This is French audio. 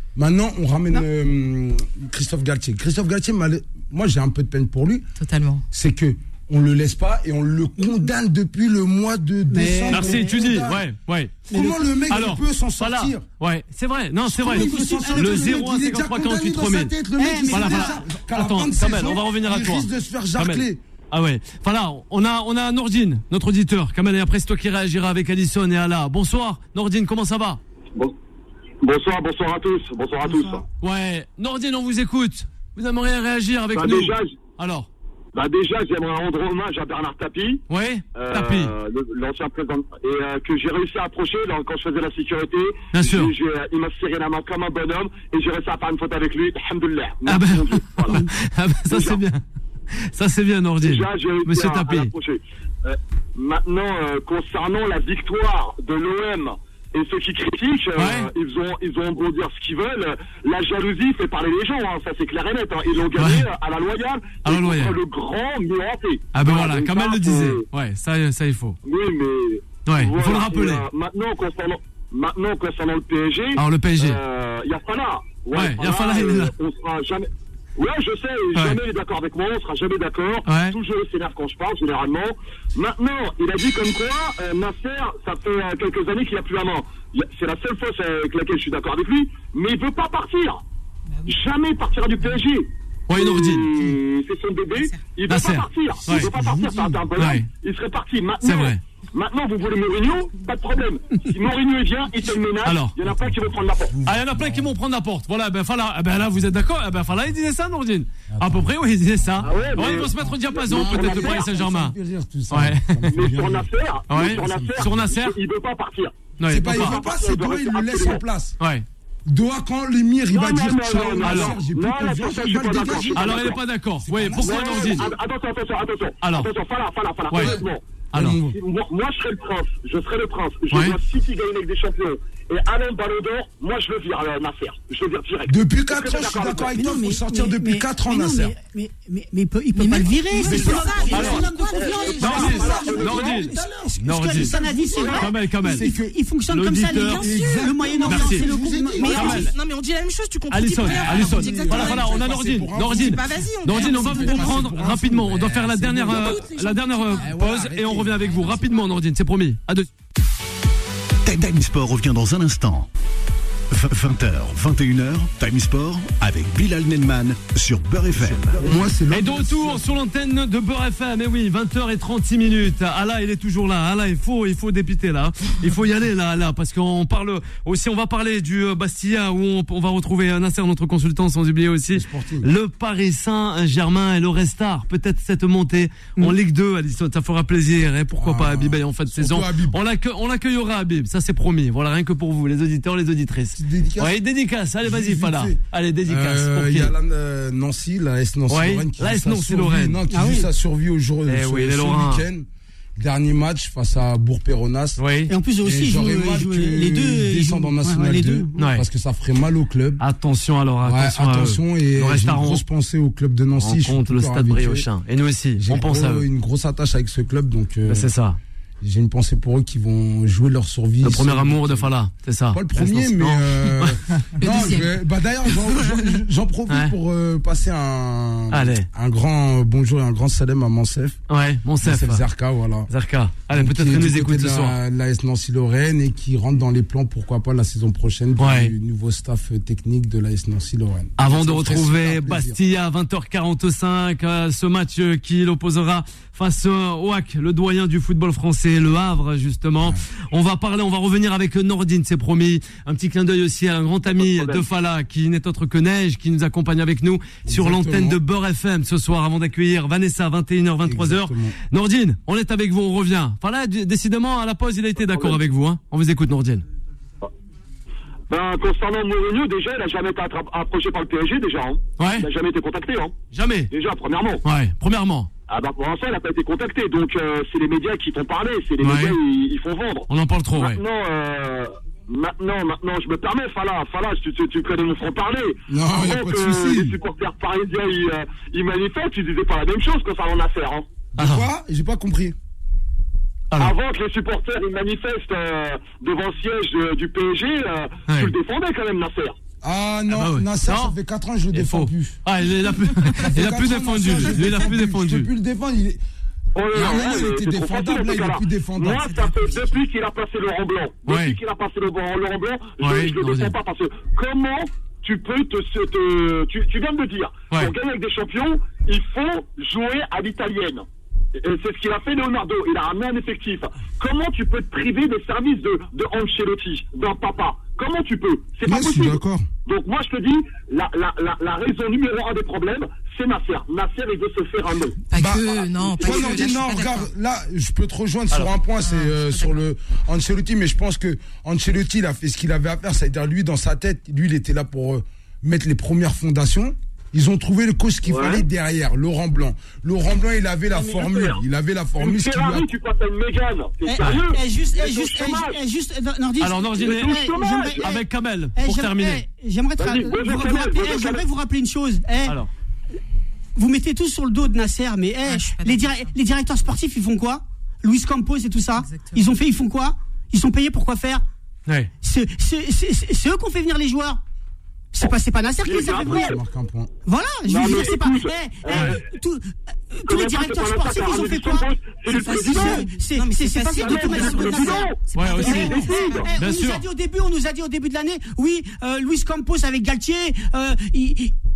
Maintenant, on ramène euh, Christophe Galtier. Christophe Galtier, mal- moi, j'ai un peu de peine pour lui. Totalement. C'est que on le laisse pas et on le condamne depuis le mois de Mais- décembre. Merci, On tu dis. condamne. Ouais, ouais. Comment le mec il Alors, peut s'en voilà. sortir Ouais, c'est vrai. Non, c'est vrai. Comment il peut s'en sortir Le mec, 0 à il est déjà 53 48 condamné dans sa 3000. tête, le mec, il sait Eh, Voilà, déjà voilà. qu'à la Attends, fin de Kamel, saison, on va revenir à il toi. risque de se faire Kamel. jarcler. Ah ouais. Enfin là, on a, on a Nordine, notre auditeur. Kamel, et après c'est toi qui réagira avec Alison et Ala. Bonsoir, Nordine, comment ça va Bon- Bonsoir, bonsoir à tous. Bonsoir à Bonsoir. Ouais, Nordine, on vous écoute. Vous aimeriez réagir avec Bah, nous déjà, j- Alors, tous. Bah déjà, j'aimerais rendre hommage à Bernard Tapie, ouais, euh, tapis. le- l'ancien président, et euh, que j'ai réussi à approcher lors- quand je faisais la sécurité. Bien sûr. J'ai- j'ai, euh, il m'a serré la main comme un bonhomme et j'ai réussi à faire une faute avec lui. Alhamdoulilah. Ah ben, Merci, mon Dieu. Voilà. Ah ben, ça Déjà. c'est bien. Ça c'est bien, Nordine. Déjà, j'ai réussi Monsieur à- à Tapie. l'approcher. Euh, maintenant, euh, concernant la victoire de l'OM et ceux qui critiquent, euh, Ouais. ils ont ils ont beau dire ce qu'ils veulent. La jalousie fait parler les gens, hein, ça c'est clair et net. hein. Ils l'ont gagné Ouais. euh, à la loyale. À la et loyale. contre Le grand Murante. Ah ben voilà, donc Kamel ça, le disait. euh, Ouais, ça, ça il faut. Oui, mais. Ouais, il faut le Et, rappeler. euh, maintenant, concernant, maintenant, concernant le PSG. Alors le PSG. Euh, y a Fana. Ouais, y a Fana, il est là. euh, On sera jamais. Ouais, je sais, jamais il est d'accord avec moi, on sera jamais d'accord. Ouais. Toujours il s'énerve quand je parle, généralement. Maintenant, il a dit comme quoi, euh, Nasser, ça fait euh, quelques années qu'il a plus la main. Y a- C'est la seule fois euh, avec laquelle je suis d'accord avec lui, mais il veut pas partir. Ah Jamais il partira du PSG. Ouais, Nordine. Et C'est son bébé, il veut pas Nasser. partir. Ouais. Il veut pas partir, c'est un bonhomme. Ouais. Il serait parti maintenant. C'est vrai. Maintenant, vous voulez Mourinho, pas de problème. Si Mourinho il vient, il fait le ménage. Alors. Il y en a plein qui vont prendre la porte. Ah, il y en a plein qui vont prendre la porte. Voilà, ben Fala, ah, ben là vous êtes d'accord Ah ben Fala il disait ça, Nordine. À peu près, oui, il disait ça. Ah ouais, Ouais, mais- ils vont se mettre au Mais diapason, sur peut-être la le Paris terre, Saint-Germain. Ça me fait rire, tout ça. Eh, Ouais. Ça me fait Mais bien sur rire. Nasser, mais Ouais. sur Nasser, Sur Nasser. il veut pas partir. Non, il C'est peut pas, il pas. veut pas, c'est Doha, il le laisse en place. Ouais. Doha, quand l'émir, il Non, va non, dire non, ciao, non, non, Nasser, non. j'ai plus Non, là, confiance, sur ça, je il suis va le pas d'accord, dégager. je suis pas Alors il est pas d'accord. Oui, pourquoi Ouais, Nordine att- Attention, attention, attention. Alors. Attention, Fala, Fala, Fala. Ouais. Honnêtement, Alors, Ouais. moi, moi, je serai le prince. Je serai le prince. Je Ouais. vois City gagner avec des champions. Et Alain Ballon d'Or, moi, je le vire, alors, Nasser. Je le vire direct. Depuis Est-ce 4 que ans, je suis t'es d'accord avec Mais toi, non, il faut mais- sortir mais- depuis mais- 4 ans, mais non, Nasser. mais- Mais, mais, mais il peut, il peut Mais pas même- le virer, mais c'est c'est ça. ça, Il mais faut alors- même pas le virer. Nordine, Nordine, Nordine, Ce que Nordine. Alison a dit, c'est vrai. Kamel, Kamel. C'est que Il fonctionne comme ça, les L'auditeur- gars. Le Moyen-Orient, Merci. c'est le Je vous ai groupe. dit. Mais Kamel. Alison- non, mais on dit la même chose, tu comprends Alison, rien. Alison. On dit exactement Voilà, la voilà, même on a chose. Nordine. pour un Nordine. Bah, vas-y, on Nordine, on va- va vous on va- comprendre pour un rapidement. fou, On doit mais faire la c'est dernière, pour euh, doute, les la gens dernière qui euh, parlent. pause et on revient avec vous rapidement, Nordine. C'est promis. À deux. Time, Time Sport revient dans un instant. 20h, 21h, Time Sport avec Bilal Nenman sur Beurre FM. Moi, c'est Et de retour sur l'antenne de Beurre FM, mais oui, 20h36 minutes. Ala, il est toujours là. Ala, il faut, il faut dépiter là. Il faut y aller là, Ala, parce qu'on parle aussi, on va parler du euh, Bastilla où on, on va retrouver euh, Nasser, notre consultant, sans oublier aussi Sporting. le Paris Saint-Germain et le Restar. Peut-être cette montée en Ligue 2, Alisson, ça fera plaisir. Et pourquoi Mm. Ah, pas Habib Beye en fin de surtout saison Habib. On l'accueille- on l'accueillera Habib, ça c'est promis. Voilà, rien que pour vous, les auditeurs, les auditrices. Petite dédicace. Ouais, dédicace. Allez, Je Eh, vas-y, vais Fala. vite fait. Allez, dédicace. Euh, pour Il qui y a la euh, Nancy, la S Nancy Ouais, Lorraine qui la joue S sa Nancy survie, Lorraine. non, qui Ah joue oui. sa survie au jour Eh ce, oui, les ce Lorrains. week-end. Dernier match face à Bourg-Péronas. Oui. Et en plus, eux aussi, Et ils jouent, j'aurais mal ils jouent- que les deux. ils ils jouent- descendent en ouais, National ouais, les 2 deux. Ouais. parce que ça ferait mal au club. Attention alors, Ouais, attention. à eux. attention et le j'ai une restaurant grosse pensée au club de Nancy. je suis rencontre le toujours stade avec eux. Briochin. Et nous aussi, J'ai on pense à gros- eux. une grosse attache avec ce club, donc euh, Ben, c'est ça, j'ai une pensée pour eux qui vont jouer leur survie. le premier amour de Fala, c'est ça. Pas le premier, Restons- mais Non. euh, Le non, deuxième. je vais- bah d'ailleurs, j'en- j'en- j'en profite Ouais. pour euh, passer un Allez. un grand euh, bonjour et un grand salem à Mansef. Ouais, mon chef. Mansef Zarka, voilà. Zarka. Allez, Qui peut-être est qu'elle du nous côté écoute de ce la- soir. de La S Nancy Lorraine et qui rentre dans les plans, pourquoi pas, la saison prochaine du Ouais. nouveau staff euh, technique de la S Nancy Lorraine. Avant Ça de me ferait retrouver super plaisir. Bastilla à 20h45, euh, ce match euh, qui l'opposera face euh, au HAC, le doyen du football français, le Havre justement. On va parler, on va revenir avec Nordine, c'est promis. Un petit clin d'œil aussi à un grand ami de, problème. Fala qui n'est autre que Neige, qui nous accompagne avec nous sur Exactement. l'antenne de Beurre FM ce soir avant d'accueillir Vanessa 21h, 23h. Exactement. Nordine, on est avec vous, on revient. Fala, d- décidément, à la pause, il a été d'accord problème. avec vous. Hein. On vous écoute, Nordine. Ben, concernant Mourinho, déjà, il a jamais été attra- approché par le PSG, déjà. hein. Ouais. Bah, Il a jamais été contacté, hein. Jamais. Déjà, premièrement. Ouais, premièrement. Ah bah pour l'instant, il n'a pas été contacté. Donc euh, c'est les médias qui font parler, c'est les Ouais. médias ils, ils font vendre. On en parle trop, ouais. Maintenant, euh, maintenant, maintenant, je me permets, Fala, Fala, tu, tu, tu connais mon franc-parler. Non, Avant y a pas de que souci. Les supporters parisiens, ils, euh, ils manifestent, ils disaient pas la même chose concernant l'affaire. Hein. Ah. Quoi J'ai pas compris. Ah. Avant que les supporters ils manifestent euh, devant le siège euh, du PSG, euh, Ouais. tu le défendais quand même, Nasser. Ah non, bah oui. Nasser, Non. ça fait 4 ans que je le Il est défends faux. plus. Ah, il l'a plus, il a Quatre plus ans, défendu. Nasser, je le Il l'a défends plus Je peux défendu. plus le défendre. Il est... Oh là là, Ah ouais, ouais, il mais était c'est trop défendable, facile, là, il est ce plus gars-là. défendable. Moi, C'est ça fait depuis qu'il a passé Laurent Blanc. Depuis Ouais. qu'il a passé le Laurent Blanc, Ouais, je, je le non, défends c'est- pas parce que comment tu peux te, se- te- tu, tu viens de me dire, Ouais. pour gagner avec des champions, il faut jouer à l'italienne. Et C'est ce qu'il a fait Leonardo, il a ramené un effectif. Comment tu peux te priver des services de, de Ancelotti, d'un papa Comment tu peux C'est pas Moi, je suis possible. d'accord. Donc moi je te dis, la, la, la, la raison numéro un des problèmes, c'est Nasser. Nasser, il veut se faire un nom. Pas Bah, que, non, pas Toi, que. non, là, je suis non, pas d'accord. Ah, regarde, là, je peux te rejoindre sur un point, c'est euh, sur le Ancelotti, mais je pense que Ancelotti, il a fait ce qu'il avait à faire, c'est-à-dire lui, dans sa tête, lui, il était là pour euh, mettre les premières fondations. Ils ont trouvé le coach qu'il Ouais. fallait derrière, Laurent Blanc. Laurent Blanc, il avait la Mais je formule, perds. il avait la formule. Une ce qu'il lui a- hein. Ferrari, tu passes à une Mégane. Eh, C'est sérieux eh, juste, eh, Ils sont juste, au eh, chômage. eh, juste, eh, Nordis. Alors, Nordis, eh, mais- eh, j'aimerais- eh, Avec Kamel, eh, pour j'aimerais- terminer. eh, J'aimerais te ra- Vas-y, vous- vas-y, vous Kamel, rappeler- eh, vas-y, j'aimerais Kamel. vous rappeler une chose. eh, Alors, vous mettez tout sur le dos de Nasser, mais eh, Ah, je suis pas les, d'accord. dir- les directeurs sportifs, ils font quoi Luis Campos et tout ça Exactement. Ils ont fait, ils font quoi Ils sont payés pour quoi faire ouais. C'est c'est- c'est- c'est- c'est eux qui ont fait venir les joueurs. C'est pas, c'est pas Nasser qui Les les a fait gars, venir. Je marque un point. Voilà, je Non, veux dire, mais c'est pas. écoute, eh, euh, eh, tout- euh, tous comment les ça, directeurs c'est pas sportifs, Nasser ils ont fait qui a quoi ramené le C'est football, c'est facile, le c'est- c'est- Non, mais c'est c'est facile de facile tout mettre sur le président. Nasser. C'est Ouais, pas aussi. possible. Eh, eh, on Bien nous sûr. a dit au début, on nous a dit au début de l'année, oui, euh, Luis Campos avec Galtier, euh, ils,